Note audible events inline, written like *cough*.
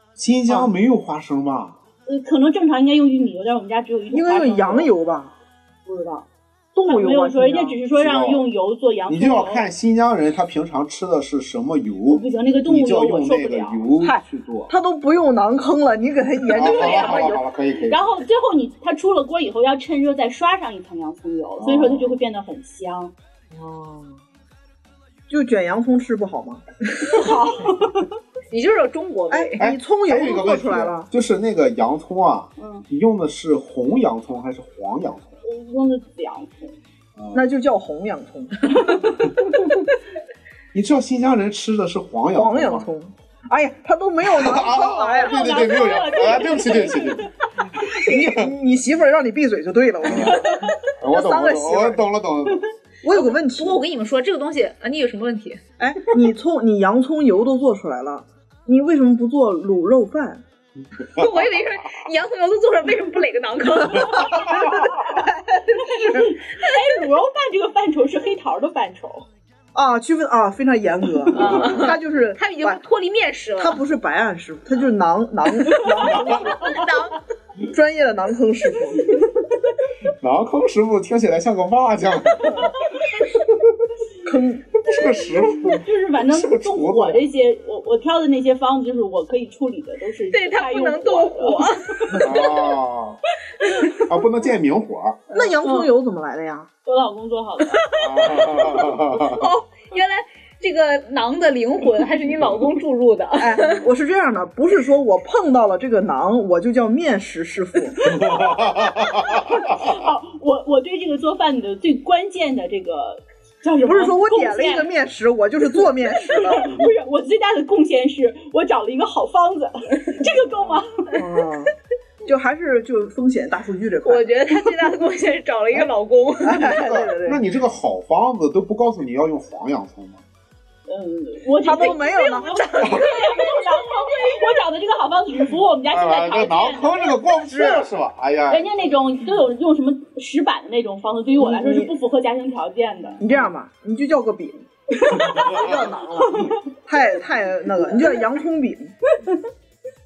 新疆没有花生吧？呃，可能正常应该用玉米油，但是我们家只有一种应花该生用羊油，油吧？不知道。动物没油吧？有说，人家新疆只是说让用油做洋啊你葱就油。要看新疆人他平常吃的是什么油不，行，那个动你物就油要我用受那不个了。油嗨去做。啊他都不用馕坑了，你给他研好究了什好么了油？好了，可以可以。然后最后你它出了锅以后要趁热再刷上一层洋葱油，所以说它就会变得很香。哦就卷洋葱吃不好吗？你就是有中国哎味，，哎你葱油还有都一个做问题出啊来了，，就是那个洋葱啊，嗯，你用的是红洋葱还是黄洋葱？我用的紫洋葱，那就叫红洋葱、你知道新疆人吃的是黄洋葱黄吗？洋葱。哎呀，他都没有馕坑来哎 *laughs* 呀！对对对，没有人啊，对不起对不起对不起，你你你媳妇儿让你闭嘴就对了。我哎跟你说，我懂我懂我懂了懂了懂了。我有个问题不，过我跟你们说，这个东西啊，你有什么问题？哎，你葱你洋葱油都做出来了，你为什么不做卤肉饭？我以为说你洋葱油都做出来，为什么不垒个馕 *laughs* 坑？哎，卤肉饭这个范畴是黑桃的范畴，啊，区分啊非常严格，他就是 *laughs* 他已经白脱离面食了。他不是白案师傅，他就是馕 *laughs* 馕馕馕 *laughs* 专业的馕坑师傅。馕坑师傅听起来像个麻 *laughs* 将，坑是个师傅。 *laughs* 就是反正是个动厨火子这些，我我挑的那些方子就是我可以处理的，都是对他太不用能动火的 *laughs* 火，啊啊，不能见明火。 *laughs* 那洋葱油怎么来的呀？我老公做好的，啊哦，原来这个馕的灵魂还是你老公注入的。哎，我是这样的，不是说我碰到了这个馕，我就叫面食师 *laughs* 傅。哦，我我对这个做饭的最关键的这个叫什么？不是说我点了贡献一个面食，我就是做面食 *laughs* 的。不是我最大的贡献是我找了一个好方子， *laughs* 这个够吗？嗯，就还是就风险大数据这块。我觉得他最大的贡献是找了一个老公。哎对对那对，你这个好方子都不告诉你要用黄洋葱吗？嗯，我只他会都没有呢我 *laughs* 找没有囊坑，我找的这个好方子只符合我们家现在哎，条这件馕。坑这个过不去了是吧？哎呀，人家那种都有用什么石板的那种方子，对于我来说是不符合家庭条件的。你这样吧，你就叫个饼，不叫馕了，太太那个，你叫洋葱饼。